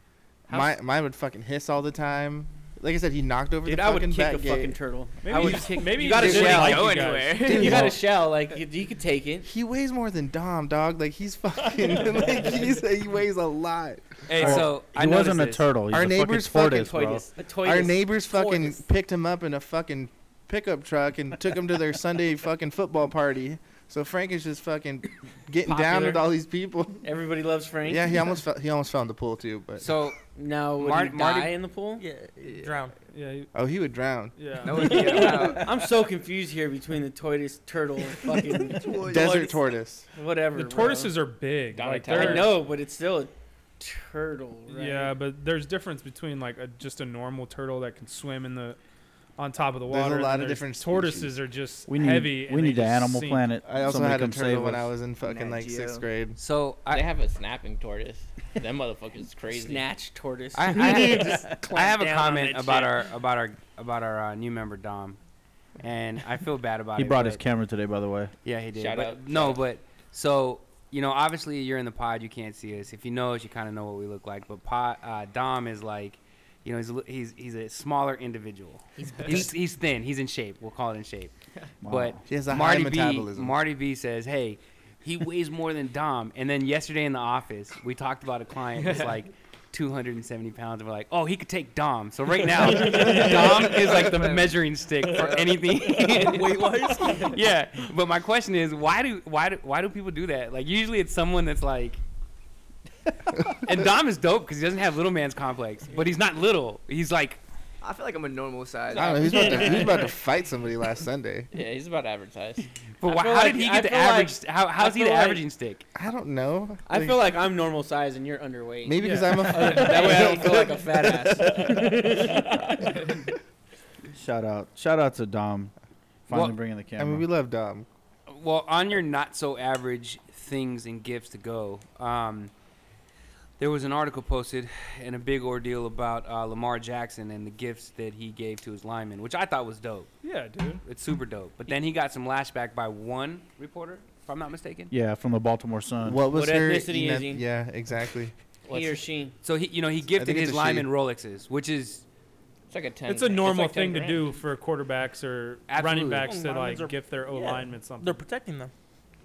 House? My, mine would fucking hiss all the time. Like I said, he knocked over Dude, the I would fucking kick back a gate. fucking turtle. I Maybe would you- kick. maybe you you got a just didn't shell. like you you guys. Dude, you got a shell. Like you, you could take it. He weighs more than Dom, dog. Like he's fucking. like he's, he weighs a lot. Hey, Or- so He I wasn't a noticed this. turtle. He's Our a neighbor's fucking fucking tortoise, bro. A toy. Our neighbors fucking Tortoise. picked him up in a fucking pickup truck and took him to their Sunday fucking football party. So Frank is just fucking getting down Popular. with all these people. Everybody loves Frank. Yeah, he almost fell, he almost fell in the pool too, but So No, would Marty- he Marty- die in the pool? Yeah, drown. Yeah, you- oh, he would drown. yeah. No one can get it out. I'm so confused here between the tortoise, turtle, and fucking Desert tortoise. whatever. The bro. tortoises are big. Dolly Like, Tyler. I they're- know, but it's still a turtle. Right? Yeah, but there's difference between like a, just a normal turtle that can swim in the on top of the There's a water. and lot then of there's- different species. Tortoises are just We need heavy. we and they need an just Animal sink. Planet. I also Somebody had a come save turtle when us. I was in fucking Nat like Geo. sixth grade. so They I have a snapping tortoise. Them motherfuckers is crazy. Snatch tortoise. I, I have, I have a down on comment that about shit. our about our about our uh, new member Dom, and I feel bad about He it. brought his but- camera today, by the way. Yeah, he did. Shout but, out, No, shout out. but so you know, obviously you're in the pod, you can't see us. If you know us, you kind of know what we look like. But pod, uh, Dom is like, you know, he's a li- he's he's a smaller individual. He's he's, he's thin. He's in shape. We'll call it in shape. Wow. But He has a Marty high B, metabolism. Marty B says, hey. He weighs more than Dom. And then yesterday in the office, we talked about a client that's like 270 pounds. And we're like, oh, he could take Dom. So right now, Dom is like the measuring stick for anything. Wait, what? yeah, but my question is, why do why do why do people do that? Like usually it's someone that's like, and Dom is dope because he doesn't have little man's complex, but he's not little. He's like I feel like I'm a normal size. I don't know. He's about to, he's about to fight somebody last Sunday. Yeah, he's about average size. But I why, feel how like- did he I get the feel like- average? how, how's he the feel like- averaging stick? I don't know. I feel like I'm normal size and you're underweight. maybe because Yeah. I'm a. that way I don't feel like a fat ass. Shout out, shout out to Dom, finally Well, bringing the camera. I mean, we love Dom. Well, on your not so average things and gifts to go, um, there was an article posted and a big ordeal about uh, Lamar Jackson and the gifts that he gave to his linemen, which I thought was dope. Yeah, dude. It's super dope. But then he got some lashback by one reporter, if I'm not mistaken. yeah, from the Baltimore Sun. What was What her ethnicity is ena- he? Yeah, exactly. He or she. So he, you know, he gifted think it's his a she. linemen Rolexes, which is It's like a ten. It's a grand- normal like 10 thing to grand. do for quarterbacks or Absolutely. running backs to Oh, Linemen are- like gift their O yeah. lineman something. They're protecting them.